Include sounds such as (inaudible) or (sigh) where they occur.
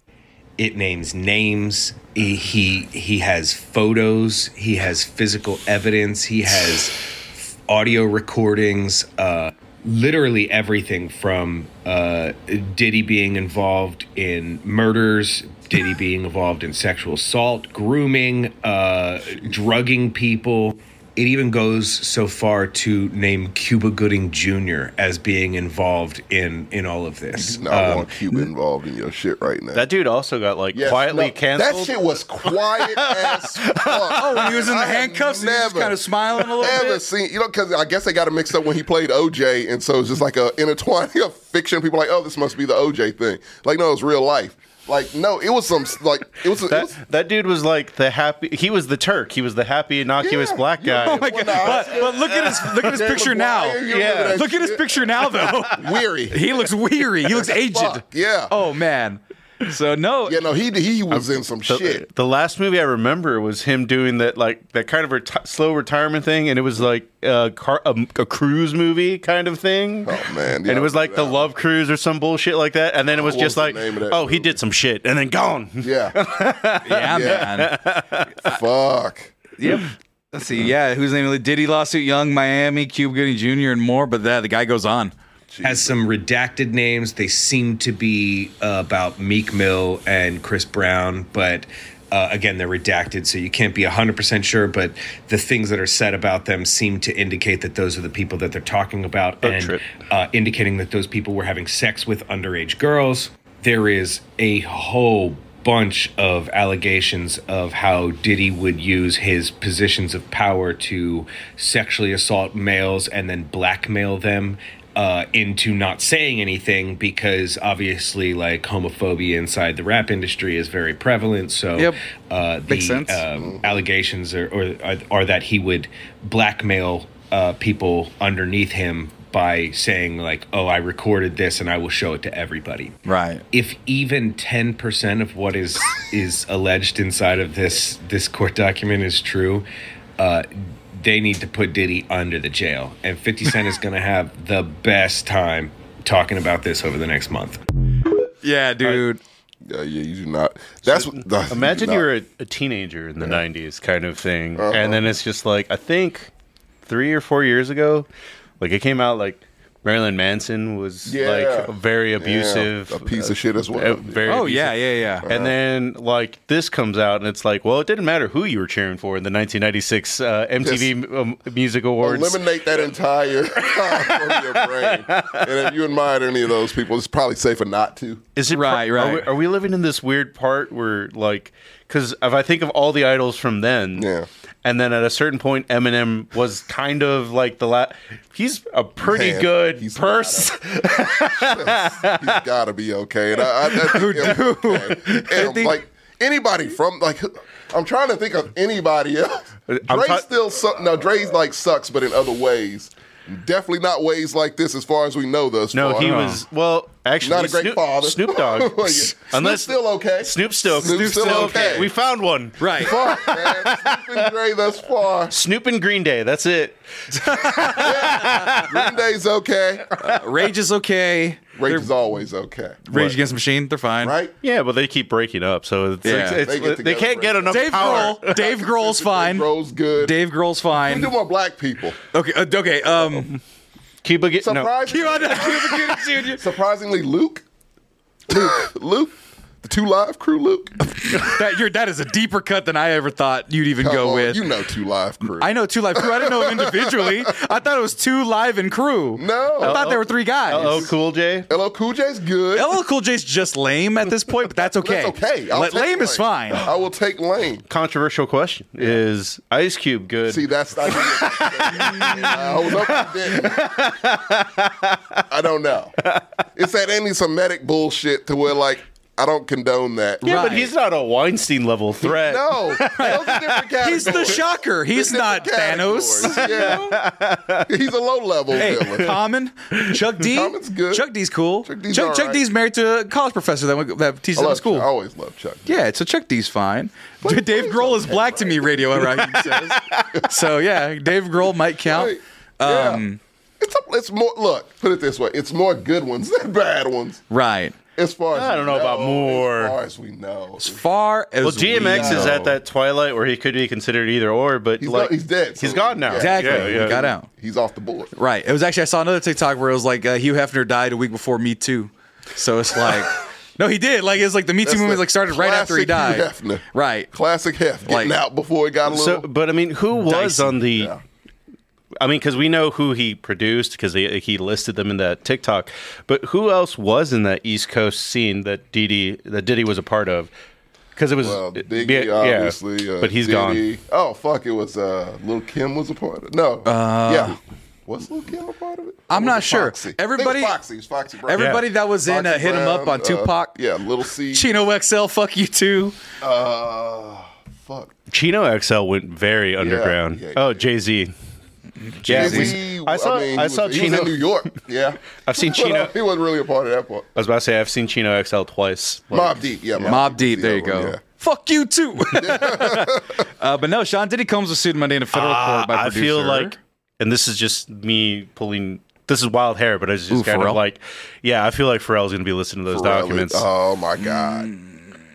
it names names. He, he he has photos. He has physical evidence. He has audio recordings. Uh, literally everything from uh, Diddy being involved in murders, Diddy being involved in sexual assault, grooming, uh, drugging people. It even goes so far to name Cuba Gooding Jr. as being involved in in all of this. No, I Um, want Cuba involved in your shit right now. That dude also got like Yes, quietly no, canceled. That shit (laughs) was quiet as fuck. Oh, When he was in the handcuffs, he was just kind of smiling a little ever bit. seen, you know, because I guess they got it mixed up when he played OJ, and so it's just like (laughs) a intertwining of fiction. People are like, oh, this must be the OJ thing. Like, no, it's real life. Like, no, it was some like it was. it That, was that dude was like the happy. He was the Turk. He was the happy, innocuous Yeah. black (laughs) guy. Oh my Well, god! no, But, but look at his look at his picture McGuire, now. you remember Yeah. that Look at his shit? picture now, (laughs) though. Weary. He looks weary. He looks aged. Fuck, yeah. Oh man. So no. Yeah, no, he he was in some The, shit. the last movie I remember was him doing that like that kind of reti- slow retirement thing, and it was like a car, a, a cruise movie kind of thing. Oh, man, and yeah, it was I like the remember that Love Cruise or some bullshit like that. And then it was What just was the like, name of that oh, he movie? did some shit and then gone. (laughs) Yeah, Yeah, man. fuck. Yep. Let's see. Yeah, who's name? of the Diddy lawsuit, Young, Miami, Cube Gooding Jr., and more. But that the guy goes on. has some redacted names. They seem to be uh, about Meek Mill and Chris Brown, but uh, again, they're redacted, so you can't be 100% sure. But the things that are said about them seem to indicate that those are the people that they're talking about and trip. uh, indicating that those people were having sex with underage girls. There is a whole bunch of allegations of how Diddy would use his positions of power to sexually assault males and then blackmail them uh, into not saying anything because obviously, like, homophobia inside the rap industry is very prevalent. So, Yep. uh, the Makes sense. Um, allegations are, or, are, are that he would blackmail uh, people underneath him by saying, like, oh, I recorded this and I will show it to everybody Right. if even 10% of what is is alleged inside of this this court document is true uh they need to put Diddy under the jail. And 50 Cent is going to have the best time talking about this over the next month. Yeah, dude. Yeah, yeah, you do not. That's what. the- Imagine do you not. were a, a teenager in the 90s kind of thing. Uh-huh. And then it's just like, I think three or four years ago, like it came out like Marilyn Manson was Yeah. like very Yeah, abusive. a piece of shit as uh, well. very Oh abusive. yeah, yeah, yeah. And then like this comes out and it's like, well, it didn't matter who you were cheering for in the 1996 uh, MTV um, Music Awards. Eliminate that entire (laughs) time from your brain. And if you admire any of those people, it's probably safer not to. Is it Right, pro- Are we, right. are we living in this weird part where, like, because if I think of all the idols from then, Yeah. and then at a certain point, Eminem was kind of like the last. He's a pretty Man, good he's (laughs) purse. (laughs) He's got to be okay. And I, I, I think him- okay. (laughs) And, like anybody from like, I'm trying to think of anybody else. Dre I'm try- still sucks. No, Dre's like sucks, but in other ways, definitely not ways like this. As far as we know, (laughs) thus No, far. he was well. Actually, Not a great Snoop, father. Snoop (laughs) Dogg. Yeah. Snoop's still okay. Snoop still. Snoop's still okay. We found one. Right. Fuck, man. Snoop and Dre thus (laughs) far. Snoop and Green Day. That's it. Green Day's okay. Rage is okay. Rage They're- is always okay. Rage Against the Machine, they're fine. Right? Yeah, but they keep breaking up, so it's, Yeah. it's- it's- They they, get together, can't get right? enough Dave power. Grohl, Dave (laughs) Grohl's fine. Grows good. Dave Grohl's We fine. do more black people. (laughs) Okay, uh, okay. Um, Cuba get no. Surprisingly, (laughs) surprisingly Luke. (laughs) Luke. Luke. The two live crew, Luke. Uh, that you're that is a deeper cut than I ever thought you'd even go Come on, with. You know two live crew. I know two live crew. I didn't know them (laughs) individually. I thought it was two live and crew. No. I thought there were three guys. Oh, Cool J. LL Cool J's good. LL Cool J's just lame at this point, but that's okay. That's okay. I'll La- take lame is (laughs) fine. I will take Lane. controversial question is Ice Cube good? See, that's not. (laughs) I was hoping you didn't. I (laughs) don't know. It's that anti-Semitic bullshit to where like I don't condone that. yeah, but Right. he's not a Weinstein level threat. No, those are (laughs) different He's the categories. shocker. He's not categories. Thanos. Yeah. (laughs) He's a low level Hey, villain. Common, (laughs) Chuck D. Common's good. Chuck D's cool. Chuck D's Oh. Chuck, all Chuck right. D's married to a college professor that, went, that teaches I, him love at school. Chuck. I always love Chuck. Yeah, so Chuck D's fine. Dave Grohl is black to me, Radio Raheem (laughs) says. so yeah, Dave Grohl might count. Um, Right. Yeah. It's, a, it's more. Look, put it this way: it's more good ones than (laughs) bad ones. Right. As far as I don't we know about more. As far as we know, As far as Well, GMX we is know. at that twilight where he could be considered either or, but He's like not- he's dead, He's so- gone now. Exactly. Yeah, yeah. He got out. he's off the board. Right. It was actually I saw another TikTok where it was like uh, Hugh Hefner died a week before Me Too. So it's (laughs) like No, he did. Like it's like the Me Too That's movement the like started right after he died. classic Hugh Hefner. Right. Classic Hef getting Like- out before it got a So, little. but I mean, who was Dyson. on the? Yeah. I mean, because we know who he produced because he, he listed them in that TikTok. But who else was in that East Coast scene that Diddy that Diddy was a part of? Because it was well, it- Biggie, yeah, obviously. Uh, but he's Diddy. gone. Oh fuck! It was uh, Little Kim was a part of it. No. Uh, yeah. Was Little Kim a part of it? I'm Or was not it sure. Foxy? I think it was Everybody- Foxy. It was Foxy Brown. Everybody that was in Foxy uh, Hit 'em Up Brown, on uh, Tupac. yeah, Little C. Chino XL, fuck you too. Uh, fuck. Chino XL went very underground. yeah, oh, yeah. Jay Z. Yeah, Jay-Z, I saw. I, mean, he saw was, He Chino. was in New York. Yeah. I've seen But, (laughs) uh, Chino. (laughs) he wasn't really a part of that part. I was about to say I've seen Chino XL twice. Like, Mob Deep. Yeah. Mob Deep, was there you the other go. one, yeah. Fuck you too. (laughs) (laughs) uh, but no, Sean Diddy Combs was sued Monday in a federal court by Uh, Ah, I producer. feel like, and this is just me pulling. This is wild hair, but I was just Ooh, kind Pharrell? of like, yeah, I feel like Pharrell's going to be listening to those Pirelli. documents. Oh my God. Mm.